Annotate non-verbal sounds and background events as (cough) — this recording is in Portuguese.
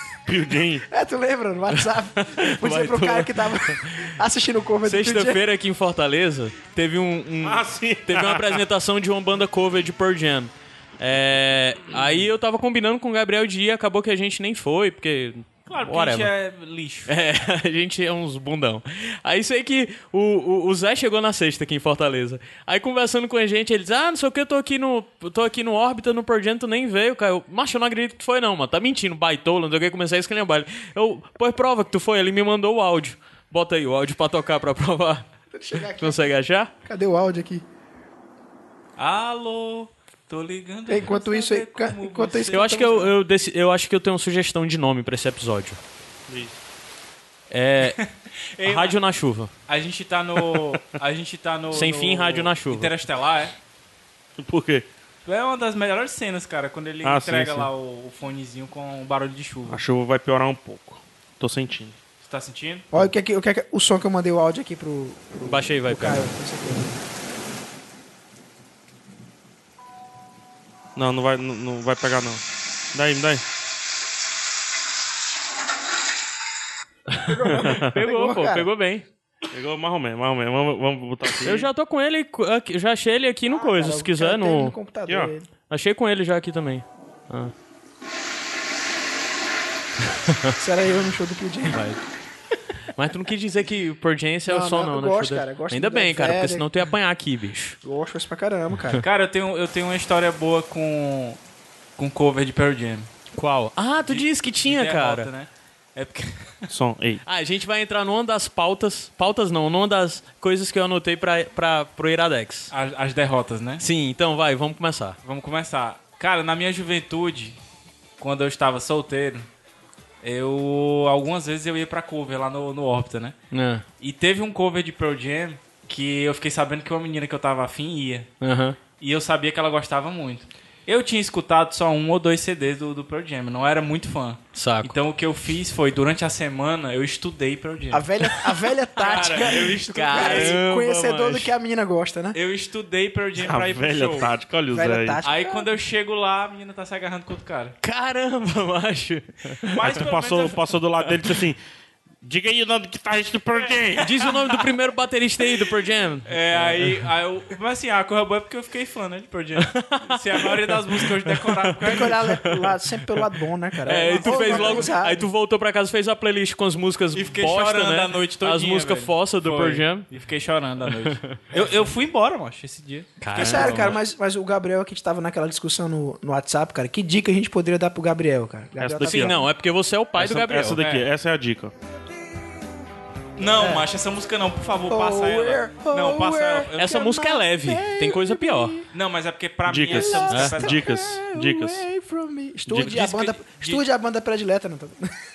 Pilguinho. É, tu lembra? No WhatsApp. Vou dizer Vai pro cara tomar. que tava assistindo o cover do Pio Jam. Sexta-feira aqui em Fortaleza, teve um... um- (laughs) Ah, sim. Teve uma apresentação de uma banda cover de Pearl Jam. É, aí eu tava combinando com o Gabriel de ir, acabou que a gente nem foi, porque... Claro, porque a Whatever. gente é lixo. (laughs) É, a gente é uns bundão. Aí sei que o, o, o Zé chegou na sexta aqui em Fortaleza. Aí conversando com a gente, ele diz: Ah, não sei o que, eu tô aqui no. eu tô aqui no órbita, no projeto, nem veio, cara. Eu, Macho, eu não acredito que tu foi, não, mano. Tá mentindo, baitola, não sei o que, comecei a escolher baile. Eu, pois prova que tu foi, ele me mandou o áudio. Bota aí o áudio pra tocar pra (laughs) provar. Chegar aqui. Consegue achar? Cadê o áudio aqui? Alô, tô ligando. Ei, enquanto pra isso aí, saber como enquanto você tá. isso- Eu acho que eu, eu, deci- eu acho que eu tenho uma sugestão de nome pra esse episódio. (laughs) É. Ei, Rádio na chuva. A gente tá no. A gente tá no. Sem no- fim, rádio na chuva. Interestelar, é? Por quê? É uma das melhores cenas, cara, quando ele Ah, entrega sim, sim. lá o, o fonezinho com o barulho de chuva. A chuva vai piorar um pouco. Tô sentindo. Você tá sentindo? Olha o que, é que- o que é que- o som que eu mandei o áudio aqui pro, pro Baixa aí, vai, cara. cara. com certeza. Não, não vai, não, não vai pegar, não. Daí, me dá aí. Pegou, pô, cara. pegou bem. Pegou mais ou menos, mais ou menos. Vamos, vamos botar aqui. Eu já tô com ele, co- aqui- já achei ele aqui no coisa, Ah, Cara, se o quiser cara tem ele no... no computador. Aqui, ó. ele. Achei com ele já aqui também. Isso era eu no show do Pio Jam. Mas tu não quis dizer que Pearl Jam esse é o Não, som, não, não, eu né? gosto, Chuda? cara, eu gosto Ainda do bem, Darth cara, porque Vader. senão tu ia apanhar aqui, bicho. Eu gosto isso pra caramba, cara. Cara, eu tenho, eu tenho uma história boa com, com cover de Pearl Jam. Qual? Ah, tu disse que tinha, De derrota, cara. né? É porque... (laughs) Som, ei. Ah, a gente vai entrar numa das pautas. Pautas não, numa das coisas que eu anotei pra, pra, pro Iradex. as, as derrotas, né? Sim, então vai, vamos começar. Vamos começar. Cara, na minha juventude, quando eu estava solteiro, eu algumas vezes eu ia pra cover lá no, no Órbita, né? Ah, E teve um cover de Pearl Jam que eu fiquei sabendo que uma menina que eu tava afim ia. Aham. E eu sabia que ela gostava muito. Eu tinha escutado só um ou dois CDs do, do Pearl Jam, eu não era muito fã. Saco. Então o que eu fiz foi, durante a semana, eu estudei Pearl Jam. A velha, a velha (laughs) tática. é Cara, eu estudei, Esse Caramba, conhecedor do macho. que a menina gosta, né? eu estudei Pearl Jam Ah, pra A ir pro velha show. tática, olha o Velha Zé aí. tática. Aí quando eu chego lá, a menina tá se agarrando com outro cara. Caramba, (laughs) macho. Mas Tu pelo passou, menos eu- passou do lado dele e disse assim: Diga aí o nome do guitarrista do Pearl Jam. Diz o nome do primeiro baterista aí do Pearl Jam. É, aí, aí eu, mas assim, a corra boa é porque eu fiquei fã, né, de Pearl Jam. Se a maioria das músicas hoje decoraram por causa Tem que olhar lá- lá, sempre pelo lado bom, né, cara? É, e tu Pô, fez mas logo. coisa errada. Aí tu voltou pra casa e fez a playlist com as músicas E fiquei bosta, chorando né? a noite toda. As músicas fossa do Pearl Jam. E fiquei chorando a noite. eu, eu fui embora, macho, esse dia. Porque, É sério, cara, mas, mas o Gabriel aqui a gente tava naquela discussão no, no WhatsApp, cara. Que dica a gente poderia dar pro Gabriel, cara? Gabriel Essa tá- daqui, Sim, ó. não, é porque você é o pai essa, do Gabriel. Essa daqui, É. essa é a dica. Não, macho, essa música não, por favor, Oh, passa ela. where, oh, não, passa ela. where. Eu- Essa música é leve, tem coisa pior. Não, mas é porque pra mim Dicas. essa música é É. pesada. Dicas. Dicas. Away from me. Estude, Dicas. A banda, estude a banda predileta, não tô...